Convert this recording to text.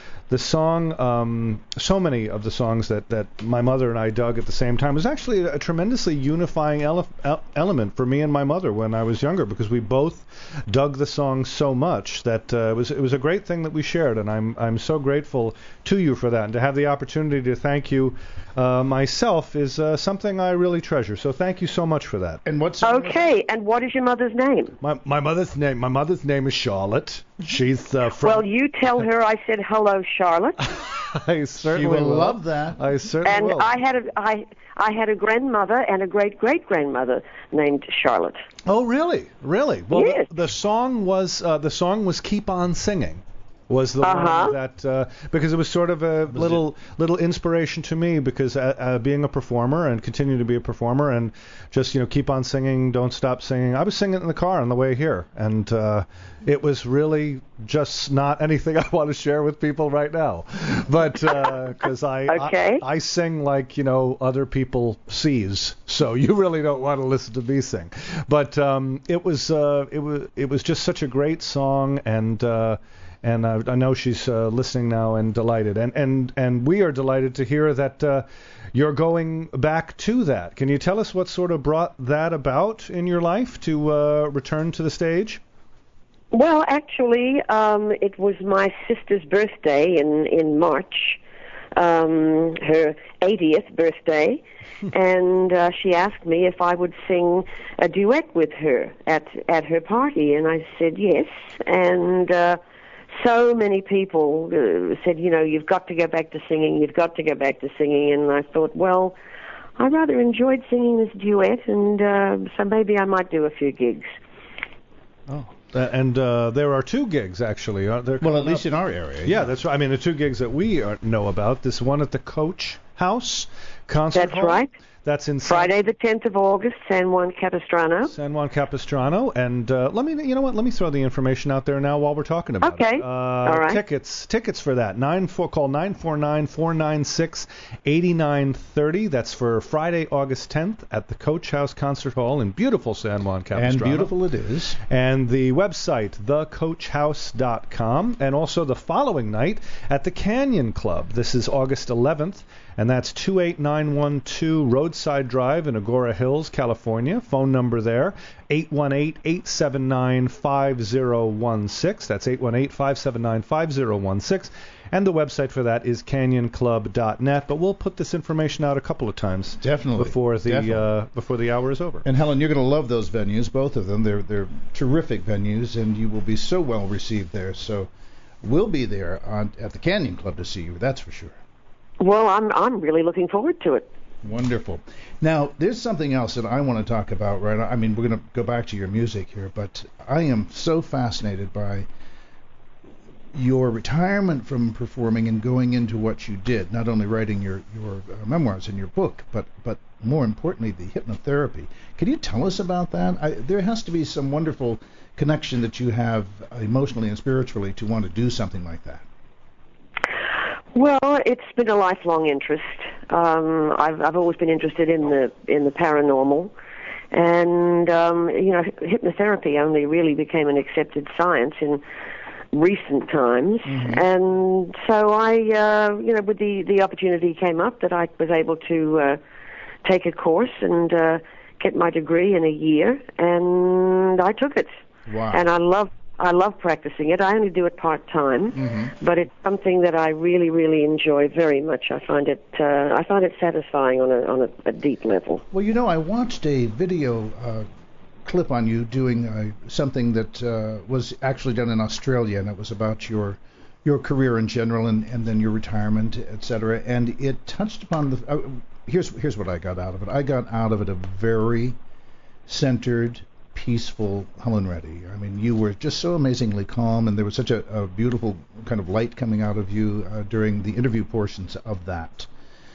the song. Um, so many of the songs that that my mother and I dug at the same time was actually a tremendously unifying ele- el- element for me and my mother when I was younger because we both dug the song so much that uh, it was it was a great thing that we shared, and I'm I'm so grateful to you for that, and to have the opportunity to thank you uh, myself is uh, something I really treasure. So thank you so much for that. And what's Okay. And what is your mother's name? My my mother's name my mother's name is Charlotte. She's uh, from. Well, you tell her I said hello, Charlotte. I certainly You will love that. I certainly And will. I had a I I had a grandmother and a great great grandmother named Charlotte. Oh, really? Really? Well, Yes. the, the song was uh, the song was "Keep on Singing." Was the Uh-huh. one that uh, because it was sort of a little little inspiration to me because uh, uh, being a performer and continuing to be a performer and just you know keep on singing, don't stop singing. I was singing in the car on the way here, and uh, it was really just not anything I want to share with people right now, but because I, I- Okay. I sing like you know other people sees, so you really don't want to listen to me sing. But um, it was uh, it was it was just such a great song, and uh, and I, I know she's uh, listening now and delighted, and and and we are delighted to hear that uh, you're going back to that. Can you tell us what sort of brought that about in your life to uh, return to the stage? Well, actually, um, it was my sister's birthday in in March, um, her 80th birthday, and uh, she asked me if I would sing a duet with her at at her party, and I said yes, and. Uh, so many people uh, said, you know, you've got to go back to singing, you've got to go back to singing. And I thought, well, I rather enjoyed singing this duet, and uh, so maybe I might do a few gigs. Oh. and uh, there are two gigs actually, aren't there? well, at coming up? least in our area. Yeah, that's right. I mean, the two gigs that we are, know about. This one at the Coach House concert That's hall. right. That's in San- Friday the 10th of August, San Juan Capistrano. San Juan Capistrano, and uh, let me, you know what? Let me throw the information out there now while we're talking about it. Okay. Uh, All right. Tickets, tickets for that. Nine four call nine four nine four nine six eighty nine thirty. That's for Friday, August tenth, at the Coach House Concert Hall in beautiful San Juan Capistrano. And beautiful it is. and the website thecoachhouse.com and also the following night at the Canyon Club. This is August 11th and that's 28912 Roadside Drive in Agora Hills, California. Phone number there 818-879-5016. That's 818-579-5016 and the website for that is canyonclub.net, but we'll put this information out a couple of times Definitely, before the definitely. uh, before the hour is over. And Helen, you're going to love those venues, both of them. They're they're terrific venues, and you will be so well received there. So, we'll be there on, at the Canyon Club to see you. That's for sure. Well, I'm I'm really looking forward to it. Wonderful. Now, there's something else that I want to talk about, right? I mean, we're going to go back to your music here, but I am so fascinated by your retirement from performing and going into what you did, not only writing your, your uh, memoirs and your book, but, but more importantly, the hypnotherapy. Can you tell us about that? I, there has to be some wonderful connection that you have emotionally and spiritually to want to do something like that. Well, it's been a lifelong interest. Um, I've I've always been interested in the in the paranormal, and um, you know, hypnotherapy only really became an accepted science in recent times, and so I, uh, you know, with the the opportunity came up that I was able to uh, take a course and uh, get my degree in a year, and I took it. Wow. And I love I love practicing it. I only do it part time, Mm-hmm. but it's something that I really really enjoy very much. I find it uh, I find it satisfying on a on a, a deep level. Well, you know, I watched a video uh, clip on you doing uh, something that uh, was actually done in Australia, and it was about your your career in general, and, and then your retirement, et cetera. And it touched upon the. Uh, here's here's what I got out of it. I got out of it a very centered, peaceful Helen Reddy. I mean, you were just so amazingly calm, and there was such a, a beautiful kind of light coming out of you uh, during the interview portions of that.